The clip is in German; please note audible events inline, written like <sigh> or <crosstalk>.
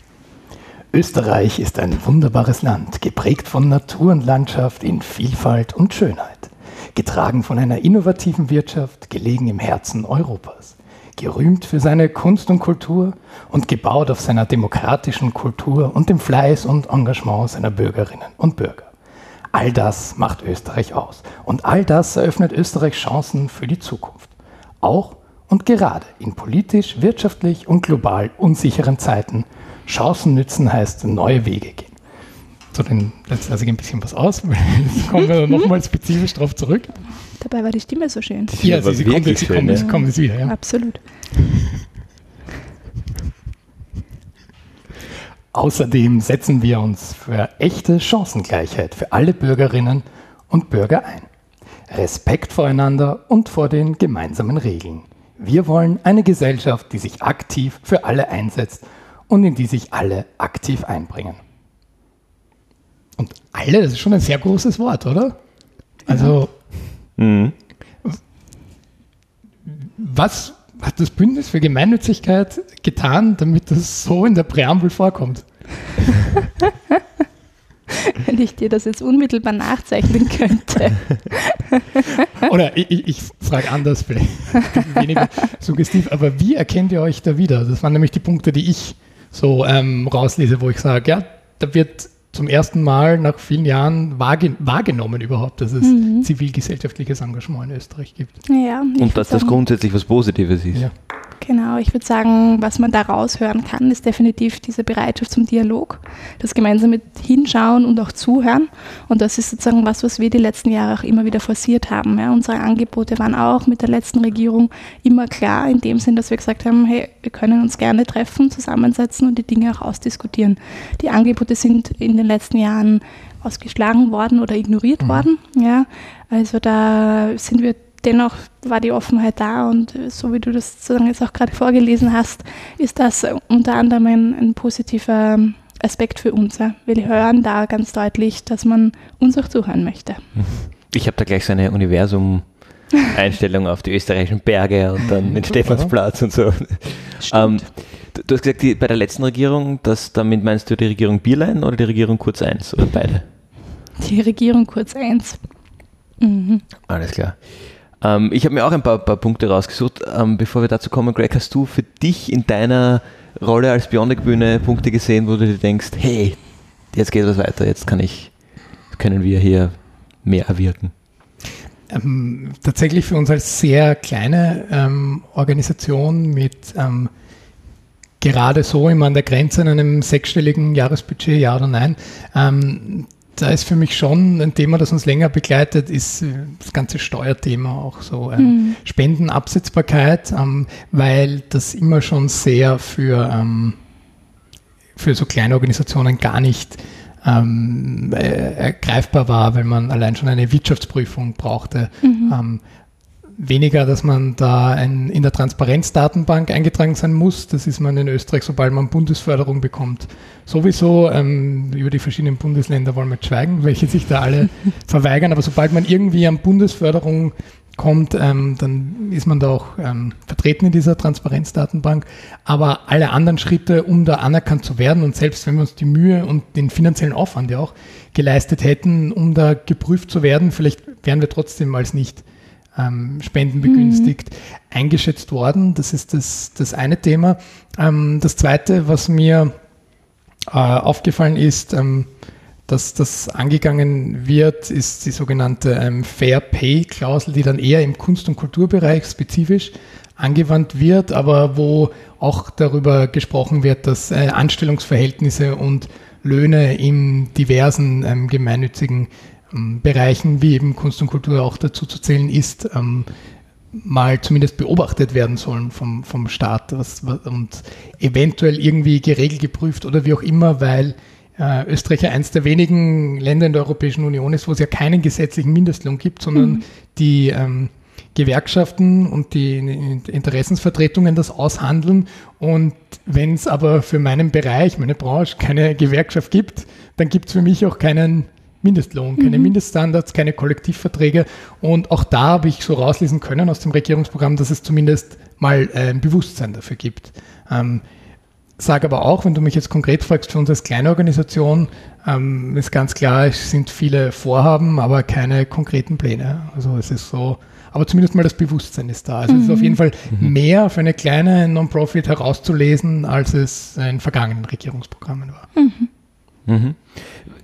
Österreich ist ein wunderbares Land, geprägt von Natur und Landschaft in Vielfalt und Schönheit, getragen von einer innovativen Wirtschaft, gelegen im Herzen Europas, gerühmt für seine Kunst und Kultur und gebaut auf seiner demokratischen Kultur und dem Fleiß und Engagement seiner Bürgerinnen und Bürger. All das macht Österreich aus und all das eröffnet Österreich Chancen für die Zukunft, auch und gerade in politisch, wirtschaftlich und global unsicheren Zeiten Chancen nützen heißt neue Wege gehen. So, dann lasse ich ein bisschen was aus. Jetzt kommen wir nochmal <laughs> spezifisch darauf zurück. Dabei war die Stimme so schön. Die ja, sie, sie, kommt jetzt, kommt, ja. sie kommt jetzt wieder. Ja. Absolut. Außerdem setzen wir uns für echte Chancengleichheit für alle Bürgerinnen und Bürger ein. Respekt voreinander und vor den gemeinsamen Regeln. Wir wollen eine Gesellschaft, die sich aktiv für alle einsetzt und in die sich alle aktiv einbringen. Und alle, das ist schon ein sehr großes Wort, oder? Also, ja. Mhm. was hat das Bündnis für Gemeinnützigkeit getan, damit das so in der Präambel vorkommt? <laughs> wenn ich dir das jetzt unmittelbar nachzeichnen könnte. <laughs> Oder ich, ich, ich frage anders, vielleicht weniger <laughs> suggestiv, aber wie erkennt ihr euch da wieder? Das waren nämlich die Punkte, die ich so ähm, rauslese, wo ich sage, ja, da wird zum ersten Mal nach vielen Jahren wahrgenommen überhaupt, dass es mhm. zivilgesellschaftliches Engagement in Österreich gibt. Ja, und dass das grundsätzlich was Positives ist. Ja. Genau, ich würde sagen, was man da raushören kann, ist definitiv diese Bereitschaft zum Dialog, das gemeinsame Hinschauen und auch Zuhören. Und das ist sozusagen was, was wir die letzten Jahre auch immer wieder forciert haben. Ja. Unsere Angebote waren auch mit der letzten Regierung immer klar, in dem Sinn, dass wir gesagt haben, hey, wir können uns gerne treffen, zusammensetzen und die Dinge auch ausdiskutieren. Die Angebote sind in den letzten Jahren ausgeschlagen worden oder ignoriert mhm. worden. Ja. Also da sind wir dennoch war die Offenheit da und so wie du das sozusagen jetzt auch gerade vorgelesen hast, ist das unter anderem ein, ein positiver Aspekt für uns. Ja. Wir hören da ganz deutlich, dass man uns auch zuhören möchte. <laughs> Ich habe da gleich so eine Universum- Einstellung auf die österreichischen Berge und dann den <laughs> Stephansplatz und so. Ähm, du hast gesagt, die, bei der letzten Regierung, das, damit meinst du die Regierung Bierlein oder die Regierung Kurz 1 oder beide? Die Regierung Kurz 1. Mhm. Alles klar. Ähm, ich habe mir auch ein paar, paar Punkte rausgesucht. Ähm, bevor wir dazu kommen, Greg, hast du für dich in deiner Rolle als Bionic-Bühne Punkte gesehen, wo du dir denkst, hey, jetzt geht es weiter, jetzt kann ich, können wir hier mehr erwirken? Ähm, tatsächlich für uns als sehr kleine ähm, Organisation mit ähm, gerade so immer an der Grenze an einem sechsstelligen Jahresbudget, ja oder nein, ähm, da ist für mich schon ein Thema, das uns länger begleitet, ist äh, das ganze Steuerthema auch so. Ähm, mhm. Spendenabsetzbarkeit, ähm, weil das immer schon sehr für, ähm, für so kleine Organisationen gar nicht ähm, äh, greifbar war, weil man allein schon eine Wirtschaftsprüfung brauchte. Mhm. Ähm, weniger, dass man da ein, in der Transparenzdatenbank eingetragen sein muss. Das ist man in Österreich, sobald man Bundesförderung bekommt. Sowieso ähm, über die verschiedenen Bundesländer wollen wir schweigen, <laughs> welche sich da alle <laughs> verweigern. Aber sobald man irgendwie an Bundesförderung kommt, ähm, dann ist man da auch ähm, vertreten in dieser Transparenzdatenbank. Aber alle anderen Schritte, um da anerkannt zu werden und selbst wenn wir uns die Mühe und den finanziellen Aufwand ja auch geleistet hätten, um da geprüft zu werden, vielleicht wären wir trotzdem als nicht ähm, Spenden begünstigt, mhm. eingeschätzt worden. Das ist das, das eine Thema. Ähm, das zweite, was mir äh, aufgefallen ist, ähm, dass das angegangen wird, ist die sogenannte ähm, Fair Pay Klausel, die dann eher im Kunst- und Kulturbereich spezifisch angewandt wird, aber wo auch darüber gesprochen wird, dass äh, Anstellungsverhältnisse und Löhne in diversen ähm, gemeinnützigen Bereichen, wie eben Kunst und Kultur auch dazu zu zählen ist, ähm, mal zumindest beobachtet werden sollen vom, vom Staat was, was, und eventuell irgendwie geregelt geprüft oder wie auch immer, weil äh, Österreich ja eines der wenigen Länder in der Europäischen Union ist, wo es ja keinen gesetzlichen Mindestlohn gibt, sondern mhm. die ähm, Gewerkschaften und die Interessensvertretungen das aushandeln. Und wenn es aber für meinen Bereich, meine Branche, keine Gewerkschaft gibt, dann gibt es für mich auch keinen Mindestlohn, keine mhm. Mindeststandards, keine Kollektivverträge. Und auch da habe ich so rauslesen können aus dem Regierungsprogramm, dass es zumindest mal äh, ein Bewusstsein dafür gibt. Ähm, sage aber auch, wenn du mich jetzt konkret fragst, für uns als kleine Organisation ähm, ist ganz klar, es sind viele Vorhaben, aber keine konkreten Pläne. Also es ist so, aber zumindest mal das Bewusstsein ist da. Also mhm. es ist auf jeden Fall mhm. mehr für eine kleine Non-Profit herauszulesen, als es in vergangenen Regierungsprogrammen war. Mhm.